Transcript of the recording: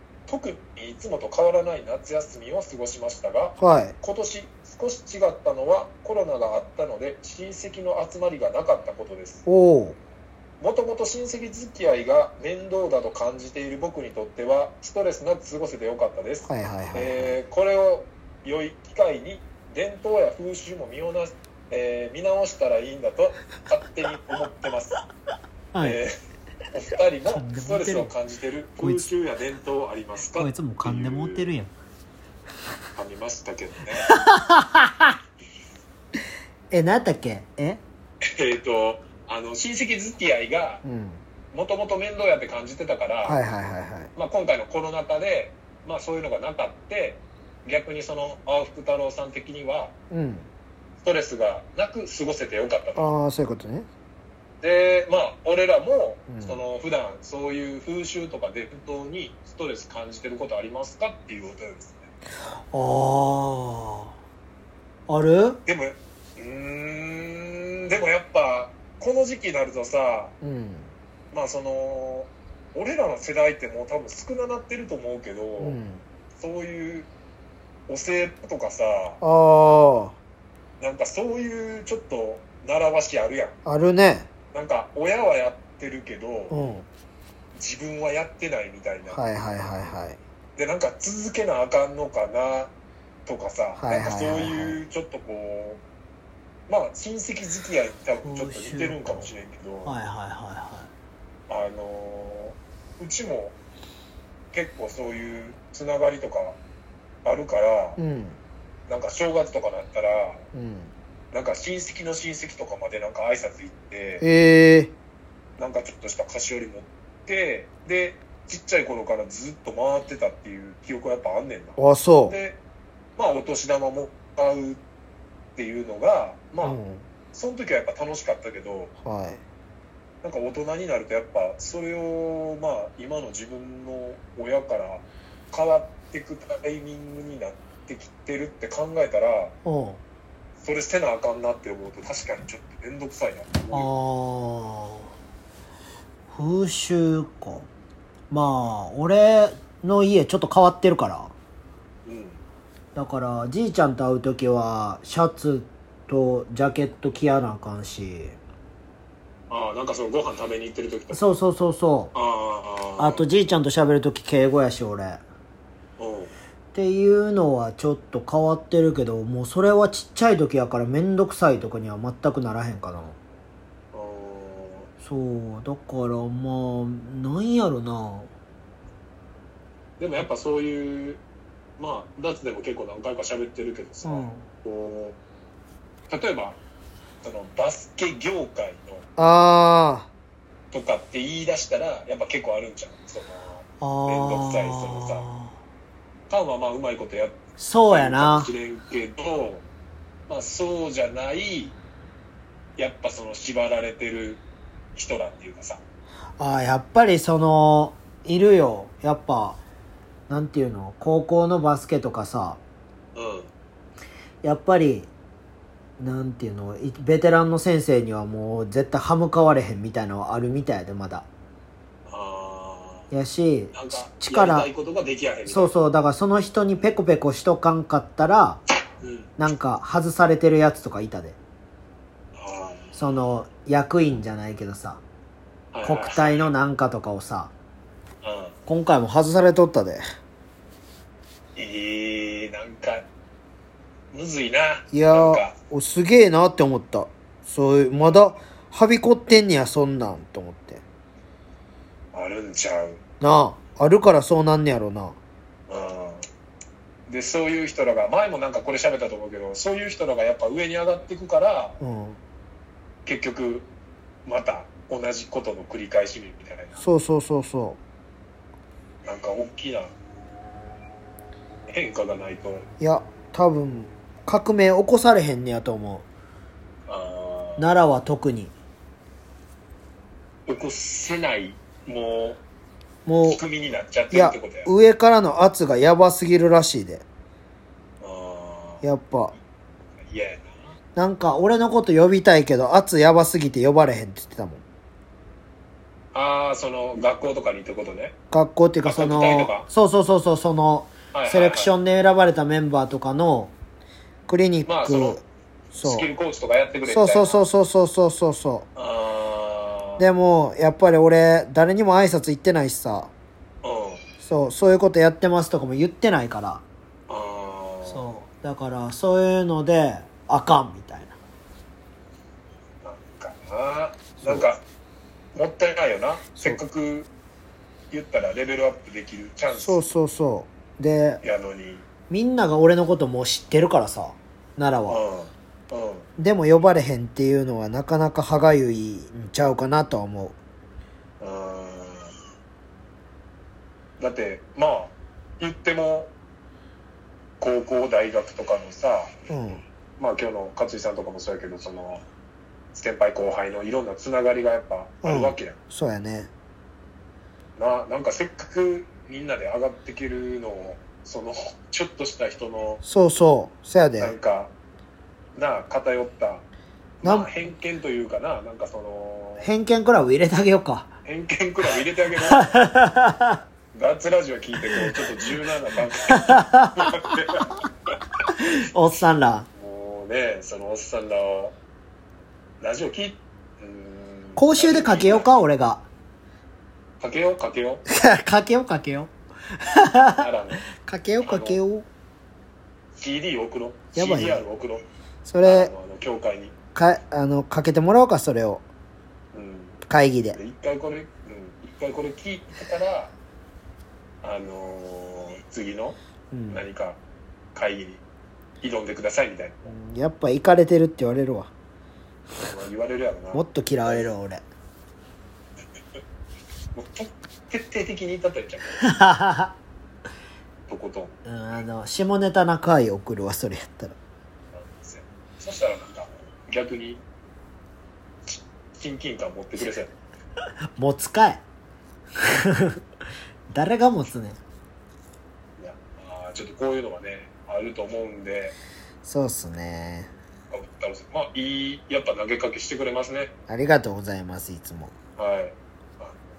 特にいつもと変わらない夏休みを過ごしましたがはい。今年少し違ったのはコロナがあったので親戚の集まりがなかったことですおう。もともと親戚付き合いが面倒だと感じている僕にとってはストレスなく過ごせてよかったですはいはいはい。えーこれを良い機会に伝統や風習も見よな、えー見直したらいいんだと勝手に思ってます、 はい。えーお二人もストレスを感じてる風習や伝統ありますかこいつもう噛んでもってるやん。噛みましたけどねえ、なんだっけええっとあの親戚付き合いがうん。もともと面倒やって感じてたから、はいはいはいはい。まあ、今回のコロナ禍で、まあ、そういうのがなかって逆にその青福太郎さん的にはうん。ストレスがなく過ごせてよかったとああ、そういうことね。でまあ俺らも、うんその普段そういう風習とか伝統にストレス感じてることありますかっていうお便りですねああ。あるでもうーんでもやっぱこの時期になるとさうん。まあその俺らの世代ってもう多分少ななってると思うけど、うん。そういうお歳暮とかさあなんかそういうちょっと習わしあるやんあ。あるね。なんか親はやってるけど、うん。自分はやってないみたいな、はいはいはいはい。でなんか続けなあかんのかなとかさ、はいはいはいはいなんかそういうちょっとこうまあ親戚付き合いに多分ちょっと似てるんかもしれんけど、はいはいはあのーうちも結構そういうつながりとかあるからいはい。うん。なんか正月とかだったらうん。なんか親戚の親戚とかまでなんか挨拶行ってええなんかちょっとした菓子折り持ってでちっちゃい頃からずっと回ってたっていう記憶はやっぱあんねんな。あ、そう。で、まあ、お年玉も買うっていうのが、まあ、うん。その時はやっぱ楽しかったけど、はい。なんか大人になるとやっぱ、それを、まあ、今の自分の親から変わっていくタイミングになってきてるって考えたら、うん。あそれせなあかんなって思うと、確かにちょっと面倒くさいなって思うよあ。風習か。まあ、俺の家ちょっと変わってるから。うん。だから、じいちゃんと会う時は、シャツとジャケット着やなあかんし。ああ、なんかそのご飯食べに行ってる時とか。そうそうそうそう。ああ。あと、じいちゃんと喋る時敬語やし、俺。うん。っていうのはちょっと変わってるけどもうそれはちっちゃい時やから面倒くさいとかには全くならへんかなあそうだからまあなんやろなーでもやっぱそういう、まあ、脱でも結構何回か喋ってるけどさ、こう例えばそのバスケ業界のあとかって言い出したらやっぱ結構あるんじゃんそのーあ面倒くさいそのさカンはまあうまいことやってそうやるかもなしれんけどまあそうじゃないやっぱその縛られてる人らっていうかさあーやっぱりそのいるよやっぱなんていうの高校のバスケとかさうんやっぱりなんていうのいベテランの先生にはもう絶対歯向かわれへんみたいなのはあるみたいでまだあやしーなんかちやり力たいことができやへんみたいなそうそうだからその人にペコペコしとかんかったらうんなんか外されてるやつとかいたであその役員じゃないけどさーはいはい国体のなんかとかをさうん今回も外されとったでえー、なんかむずいないやなんかーおすげえなって思ったそういうまだはびこってんねやそんなんと思ってあるんちゃうなああるからそうなんねやろなうんでそういう人らが前もなんかこれ喋ったと思うけどそういう人らがやっぱ上に上がっていくからうん、結局また同じことの繰り返しみたいそうそうそうそななんか大きな変化がないとういや多分革命起こされへんねやと思あう奈良は特にー起こせないもうもう仕組みになっちゃっいてるっやてことや上からの圧がやばすぎるらしいであーやっぱ嫌やななんか俺のこと呼びたいけど圧やばすぎて呼ばれへんって言ってたもんああその学校とかにってことね学校っていうかそ学校行きたいとのかそうそうそうそうそのはいはいはいセレクションで選ばれたメンバーとかのクリニック、まあそのそスうキルコーチとかやってくれみたそいうなそうそうそうそうそうそうそあうあでもやっぱり俺誰にも挨拶行ってないしさうんそうそういうことやってますとかも言ってないからああそうだからそういうのであかんみたいななんかななんかもったいないよなせっかく言ったらレベルアップできるチャンそうスそうそうでやのにみんなが俺のこともう知ってるからさ奈う良んはうんでも呼ばれへんっていうのはなかなか歯がゆいんちゃうかなとは思うんだってまあ言っても高校大学とかのさううんまあ今日の勝井さんとかもそうやけどその先輩後輩のいろんなつながりがやっぱあるわけやん、そうやねななんかせっかくみんなで上がってけるのをその ちょっとした人のそうそうそやでなんかなあ偏った、なまんあ、偏見というかななんかその偏見クラブ入れてあげようか偏見くらい入れて あげるガッツラジオ聞いてこうちょっと柔軟な番組おっさんらもうねそのおっさんらをラジオ聞いうん公衆でかけようか俺が かけようかけようかけようかけよな らねうかけようかけよう CD 送ろうやばいね CDR 送ろうそれあのあの教会に、かあのかけてもらおうかそれをうん、会議でで一回これ、うん、一回これ聞いてからあのー次のうん何か会議に挑んでくださいみたいなやっぱ行かれてるって言われるわまあ言われるやろなもっと嫌われるわ俺 もう徹徹底的に叩いちゃうとことうんんあの下ネタな会送るわそれやったらなんですよそしたらなんか逆にち親近感持ってくれそうや持つかい 誰が持つねんないやまあちょっとこういうのがねあると思うんでそうっすねあ太郎さんまあいいやっぱ投げかけしてくれますねありがとうございますいつもはいあ